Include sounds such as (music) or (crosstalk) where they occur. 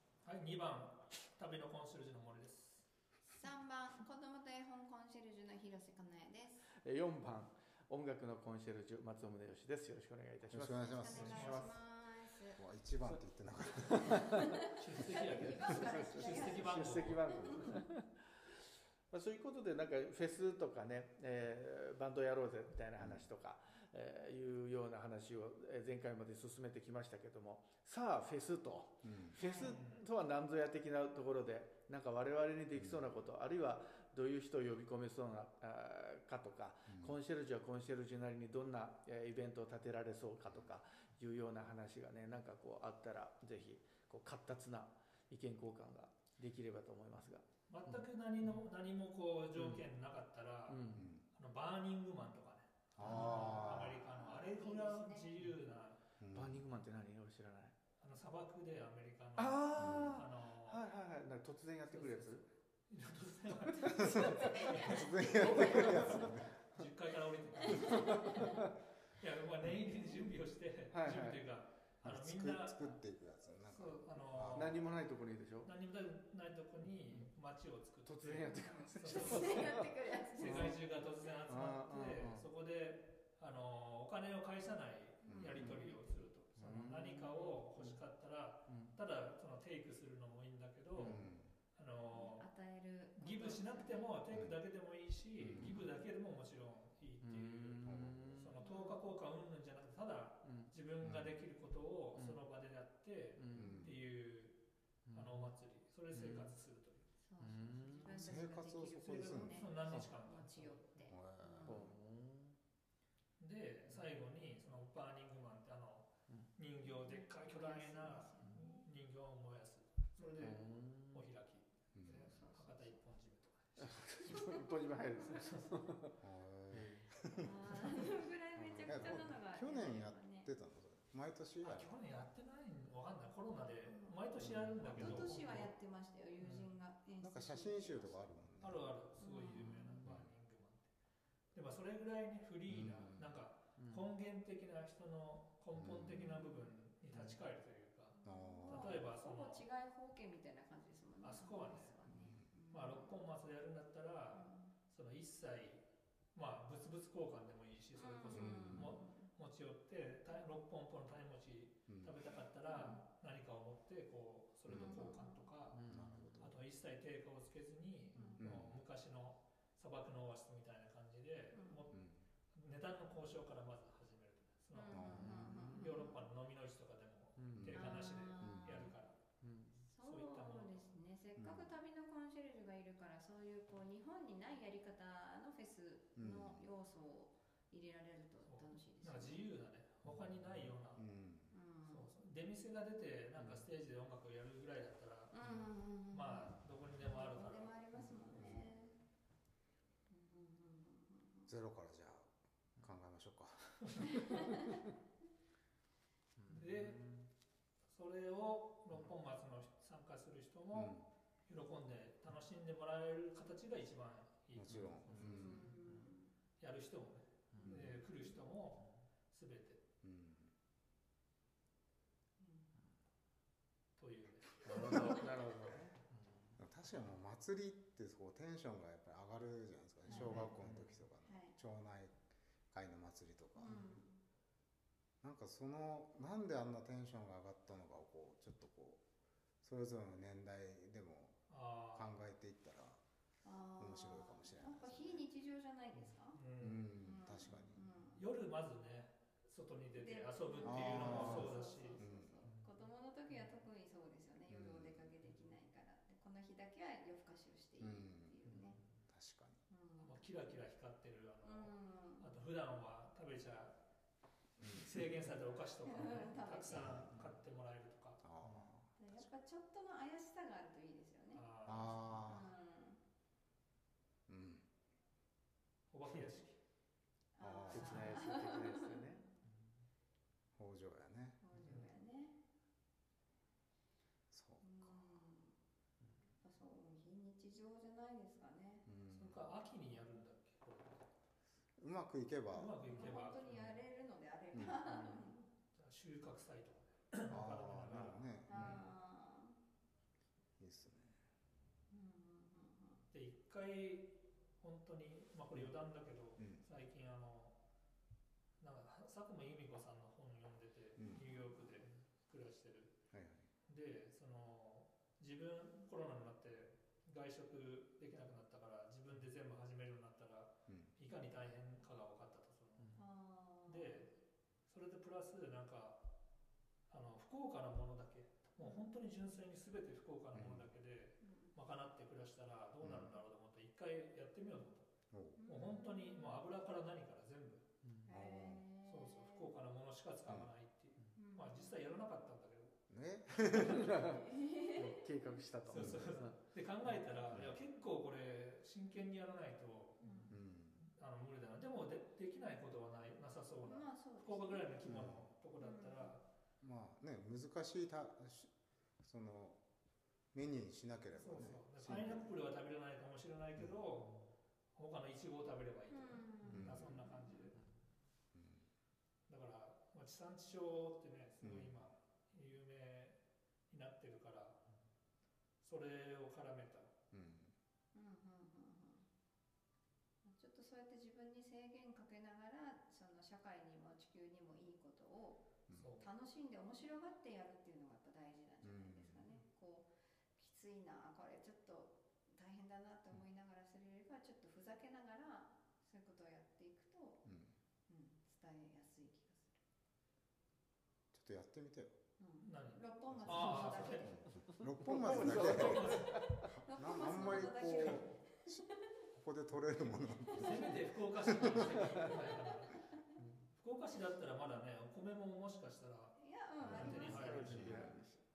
はい、2番、旅のコンシェルジュの森です。三番子供と絵本コンシェルジュの広瀬かなえです。えー4番音楽のコンシェルジュ松尾宗義ですよろしくお願いいたしますよろしくお願お願いししますうわ、一番ます。って言ってなかっ出席やけど。出席番号。出席番号 (laughs) まあそういうことでなんかフェスとかね、えーバンドやろうぜみたいな話とか、えーいうような話をえー前回まで進めてきましたけどもさあフェスと、フェスとは何ぞや的なところでなんか我々にできそうなこと、あるいはどういう人を呼び込めそうなあーかとか、コンシェルジュはコンシェルジュなりにどんなえーイベントを立てられそうかとかいうような話がねなんかこうあったらぜひこう活発な意見交換ができればと思いますが、全く何の、何もこう条件なかったら、うんあのバーニングマンとかね。あーアメリカの、あれが自由な、た。うんバーニングマンって何俺知らないあの砂漠でアメリカの。あああはいはいはいなんか突然やってくるやつの、突然突然やってくるやつもね。 10階から降りてくる。 (laughs) いや、まあ、念入りに準備をして、はいはい準備というか、あの、み作んな、作っていくやつ。なんか。そう、あの、何もないところにでしょ何もないとこに街を作って。突然やってくるそう突然やってくるやつ。世界中が突然集まっうんうんうんてそこであのお金を返さないやり取りをすると、そのうん何かを欲しかったらうんただそのテイクするのもいいんだけど、うん。あの与える。ギブしなくてもテイクだけでもいいし、うんギブだけでももちろんいいっていう、うんその等価交換うんぬんじゃなくてただうん自分ができることをうんその場でやってうんっていう、あのお祭りそれで生活するという、うそうん自分たちができる生活をそそこれでですそるこのとのほう何日間かね持ち寄って。で最後にそのバーニングマンってあのうん人形でっかい巨大な人形を燃やすそうれでんお開きうんで博多一本締めとか閉じま入るんですねへあのぐらいめちゃくちゃなのが。ー去年やっね。てたのそれ。毎年やある。去年やってないのわかんないコロナで毎年やるんだけ一ど昨年はやってましたよ友人が演出。なんか写真集とかあるもんね。あるあるすごい有名なバーニングマンってでもそれぐらいにフリーなうんなんかうん根源的な人の根本的な部分に立ち返るというかあー例えばそほぼの違い方形みたいな感じですもんね。あそこはねうんまあ六本松でやるんだったらその一切まあ物々交換でもいいしそれこそうんも持ち寄ってた六本ポの種餅うん。な食べたかったら何かを持ってこうそれと交換とかう、んるあと一切定価をつけずに、うんもう昔の砂漠のオアシスみたいな感じで、うんもほど。うん。う値段の交渉からまず始めるその、うんヨーロッパの飲みの市とかでもうん定価なしであやーるから、うんそそうういったものですねせっかく旅のコンシェルジュがいるから、そういうこう日本にないやり方のフェスの要素を入れられると楽しいですなんかよね、自由だね他にないような、うん。そうそう出店が出てなんかステージで音楽をやるぐらいだったら、うんうんうんうんうんまあどこにでもあるかどこでもらありますもんねゼロからじゃあ考えましょうか。でそれを六本松の参加する人うん。もも喜んで楽しんでもらえる形が一番いい、ちろん。ううんん。やる人もうんね、で来る人も全てうん。というねなるほどなるほどでも確かにもう祭りってこうテンションがやっぱり上がるじゃないですか、ね、はい小学校の時とかの、はい町内会の祭りとか、うんなんかそのなんであんなテンションが上がったのかをこうちょっとこうそれぞれの年代でもあ考あえていったらあー面白いかもしれないなんか非日常じゃないですか、ううん、ん確かにうん夜まずね外に出て遊ぶっていうのあもーそうだしそうそうそう子供の時は特にそうですよね夜お出かけできないからでこの日だけは夜更かしをしていいっていうね確かうんもうキラキラ光ってるあの、うんあと普段は食べちゃ制限されたお菓子とかをねうんたくさん買ってもらえるとかにあやっぱちょっとの怪しさがあるといいですよねああうんあーうんーお化け屋敷あー切あないです切ないですよね北条やねー工場やねそうんやっぱそう非日常じゃないですかねううんうまくいけば、うまくいけば、本当にやれるのであれうん、ば、あ収穫祭とかね。あなるわほかるどね、ああうん、いいっすねうんうんうんうんで、一回、本当に、まあこれ余談だけど、うん最近あの、なんか佐久間由美子さんの本読んでて、うんニューヨークで暮らしてる。はいはいでその自分コロナになって外食できなくなったから自分で全部始めるようになったらうんいかに大変かが分かったとそのあーでそれでプラスなんかあの福岡のものだけもう本当に純粋に全て福岡のものだけでうん賄って暮らしたらどうなるんだろうと思って一回やってみようと思っおうた、もう本当にもう油から何から全部うんへーそうそう福岡のものしか使わないっていう、うんまあ実際やらなかったんだけどね計画したとそうそうで考えたら、いや結構これ真剣にやらないとうんうんあの無理だなでもでできないことはないなさそうなまあそうですね福岡ぐらいの規模のとこだったら、まあね難しいたしそのメニューにしなければそうねそうパイナップルは食べれないかもしれないけど、他のイチゴを食べればいいとか、うんまあそんな感じでだから、まあ、地産地消ってねすごい今有名になってるから、それを絡めたうんうんうんうんうんうんちょっとそうやって自分に制限かけながらその社会にも地球にもいいことをそう楽しんで面白がってやるっていうのがやっぱ大事なんじゃないですかね、こうきついなこれちょっと大変だなと思いながらするよりはちょっとふざけながらそういうことをやっていくと、うん、うん伝えやすい気がすちょっとやってみてよ。る、うん、何六本松あのあこそとだけれで六本松だけな六あん本松のまこりとこだけでうしここで取れるものせめて福岡市にしてみたいな福岡市だったらまだねお米ももしかしたら、いやうんありますよ、手に入る